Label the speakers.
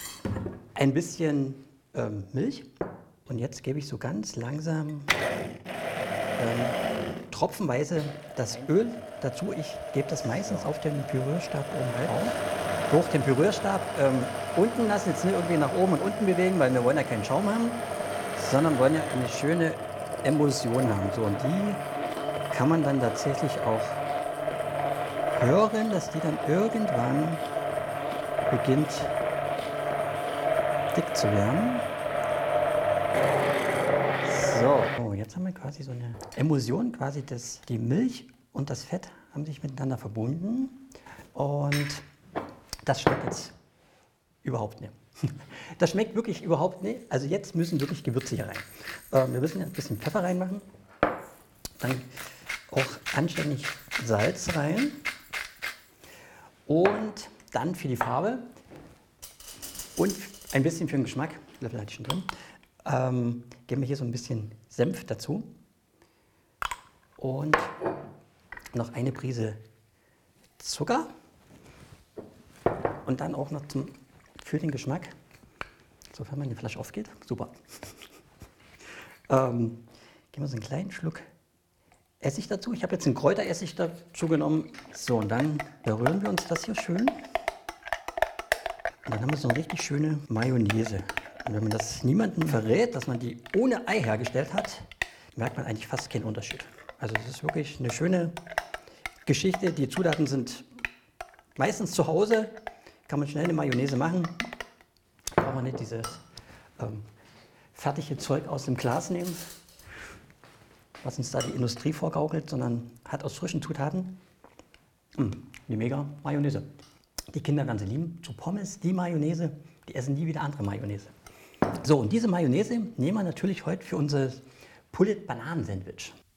Speaker 1: ein bisschen ähm, Milch und jetzt gebe ich so ganz langsam ähm, tropfenweise das Öl dazu. Ich gebe das meistens auf den Pürierstab oben drauf. Durch den Pürierstab ähm, unten lassen, jetzt nicht irgendwie nach oben und unten bewegen, weil wir wollen ja keinen Schaum haben, sondern wollen ja eine schöne Emulsion haben. So, und die kann man dann tatsächlich auch hören, dass die dann irgendwann beginnt dick zu werden. So, oh, jetzt haben wir quasi so eine Emulsion, quasi das, die Milch und das Fett haben sich miteinander verbunden und das schmeckt jetzt überhaupt nicht. Das schmeckt wirklich überhaupt nicht. Also jetzt müssen wirklich Gewürze hier rein. Ähm, wir müssen ein bisschen Pfeffer reinmachen, dann auch anständig Salz rein. Und dann für die Farbe. Und ein bisschen für den Geschmack, Löffel hatte ich schon drin, ähm, geben wir hier so ein bisschen Senf dazu. Und noch eine Prise Zucker und dann auch noch zum, für den Geschmack, sofern man die Flasche aufgeht, super. ähm, geben wir so einen kleinen Schluck Essig dazu. Ich habe jetzt einen Kräuteressig dazu genommen. So, und dann berühren wir uns das hier schön. Und dann haben wir so eine richtig schöne Mayonnaise. Und wenn man das niemandem verrät, dass man die ohne Ei hergestellt hat, merkt man eigentlich fast keinen Unterschied. Also das ist wirklich eine schöne Geschichte. Die Zutaten sind meistens zu Hause, kann man schnell eine Mayonnaise machen. Braucht man nicht dieses ähm, fertige Zeug aus dem Glas nehmen, was uns da die Industrie vorgaukelt, sondern hat aus frischen Zutaten mh, eine mega Mayonnaise. Die Kinder werden sie lieben. Zu Pommes, die Mayonnaise, die essen nie wieder andere Mayonnaise. So, und diese Mayonnaise nehmen wir natürlich heute für unser Pullet Bananensandwich.